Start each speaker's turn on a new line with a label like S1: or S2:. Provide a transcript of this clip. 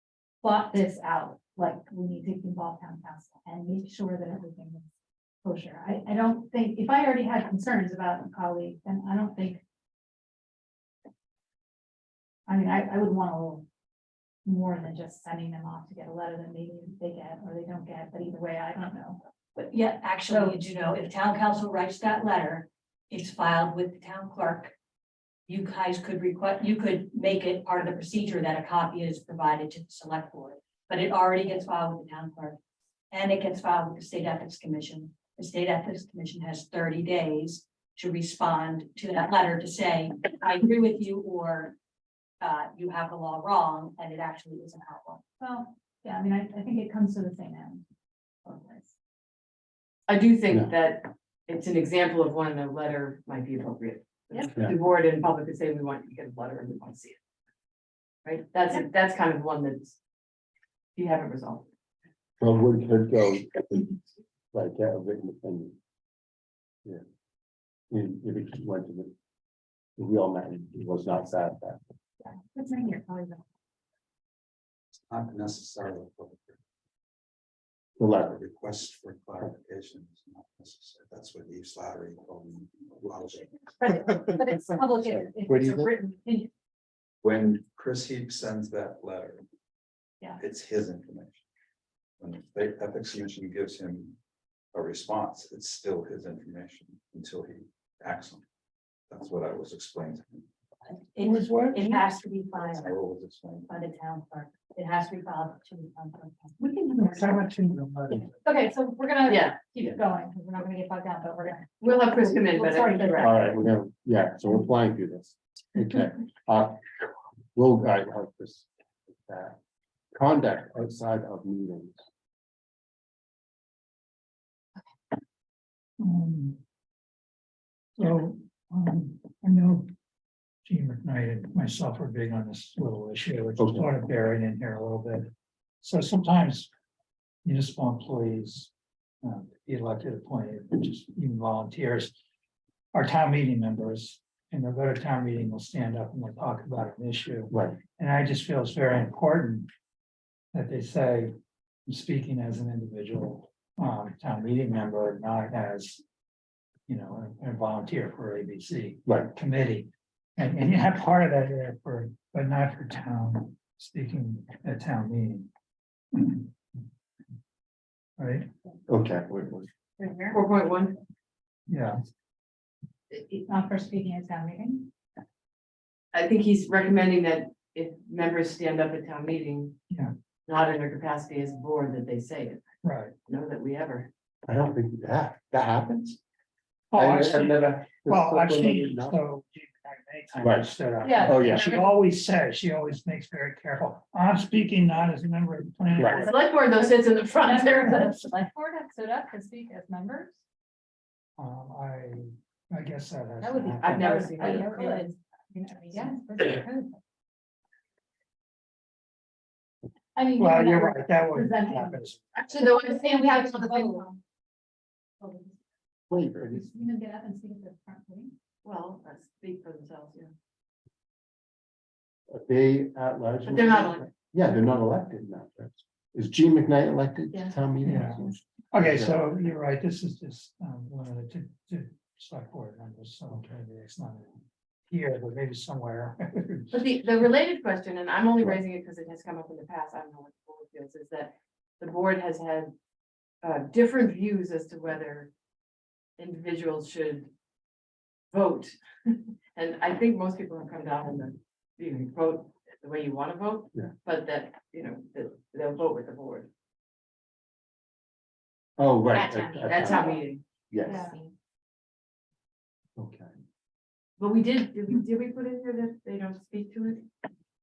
S1: plot this out, like, we need to involve town council and make sure that everything is kosher. I, I don't think, if I already had concerns about a colleague, then I don't think I mean, I, I would want a little more than just sending them off to get a letter that maybe they get or they don't get, but either way, I don't know.
S2: But yeah,
S1: So-
S2: actually, you do know, if town council writes that letter, it's filed with the town clerk. You guys could request, you could make it part of the procedure that a copy is provided to the select board, but it already gets filed with the town clerk. And it gets filed with the state ethics commission. The state ethics commission has thirty days to respond to that letter to say, I agree with you, or uh, you have the law wrong, and it actually isn't outlawed.
S1: Well, yeah, I mean, I, I think it comes to the same end. both ways.
S3: I do
S4: Yeah.
S3: think that it's an example of when a letter might be appropriate.
S1: Yeah.
S4: Yeah.
S3: The board and public could say, we want you to get a letter and we want to see it. Right, that's, that's kind of one that's. You haven't resolved.
S4: Well, word could go, like, that written opinion. Yeah. And if it just went to the. The real man, it was not sad that.
S1: It's right here, probably. the-
S5: Not necessarily. a public hearing.
S4: The
S5: A
S4: letter,
S5: request for clarification is not necessary. That's what Eve Slattery called me. lousy.
S1: But it's public, if if
S4: What
S1: it's
S4: do you
S1: a
S4: think?
S1: written, opinion.
S5: When Chris Heap sends that letter.
S1: Yeah.
S5: It's his information. When the state ethics commission gives him a response, it's still his information until he acts on it. That's what I was explaining. to him.
S2: It was work. It has to be filed
S5: I always explain.
S2: by the town clerk. It has to be filed to the town clerk.
S1: we can do that. Okay, so we're gonna
S3: Yeah,
S1: keep going, because we're not gonna get bogged down, but we're gonna.
S3: we'll have Chris come in, but. I think you're right.
S4: all right, we're gonna, yeah, so we're flying through this, okay, uh, we'll guide how this. uh, Conduct outside of meetings,
S6: Um, So, um, I know Gene McKnight and myself are big on this little issue, which is
S4: Okay.
S6: sort of buried in here a little bit. So sometimes municipal employees, um, elected, appointed, just even volunteers, are town meeting members, and they'll go to town meeting, they'll stand up and they'll talk about an issue.
S4: right,
S6: And I just feel it's very important that they say, "I'm speaking as an individual, um, town meeting member, not as. You know, a a volunteer for ABC
S4: right,
S6: committee. And, and you have part of that there for, but not for town, speaking at town meeting. Right,
S4: okay, wait, wait,
S1: Right here.
S3: Four point one,
S6: yeah,
S1: Not for speaking at town meeting.
S3: I think he's recommending that if members stand up at town meeting.
S6: Yeah.
S3: Not in their capacity as board that they say it,
S6: right.
S3: no, that we ever.
S4: I don't think that, that happens.
S6: Oh,
S4: I- I've
S6: actually,
S4: never-
S6: well, actually,
S4: No.
S6: so. I
S4: Right.
S6: stood up.
S3: Yeah.
S4: Oh, yeah.
S6: She always says, she always makes very careful, I'm speaking not as a member of the planning
S4: Right.
S6: board.
S3: Select board though sits in the front there,
S1: Members of the select board have stood up to speak as members.
S6: Um, I, I guess that has.
S1: That would be.
S3: I've never seen
S1: I
S3: that.
S1: never realized. I mean, yes. that's true. I mean.
S6: Well,
S1: given that
S6: you're
S1: we're-
S6: right, that would
S1: Presenting.
S6: happen.
S3: actually, though,
S1: I'm saying we have to vote. Oh,
S4: Wait,
S1: You gonna get up and speak at the front meeting?
S3: Well, that's speak for themselves, yeah.
S4: are they at large?
S3: But they're not elected.
S4: Yeah, they're not elected now. that's- Is Gene McKnight elected
S3: Yeah.
S4: to town meeting?
S6: Yeah. Okay, so you're right, this is just um, limited to, to select board members, so maybe it's not here, but maybe somewhere.
S3: But the, the related question, and I'm only raising it because it has come up in the past, I don't know what the board feels, is that the board has had uh, different views as to whether individuals should vote. And I think most people have come down on the, you can vote the way you want to vote.
S4: Yeah.
S3: But that, you know, that they'll vote with the board.
S4: Oh, right.
S3: At
S4: at- at
S3: That's
S4: town
S3: how we,
S4: Yes, okay.
S3: but we did, did we, did we put in here that they don't speak to it?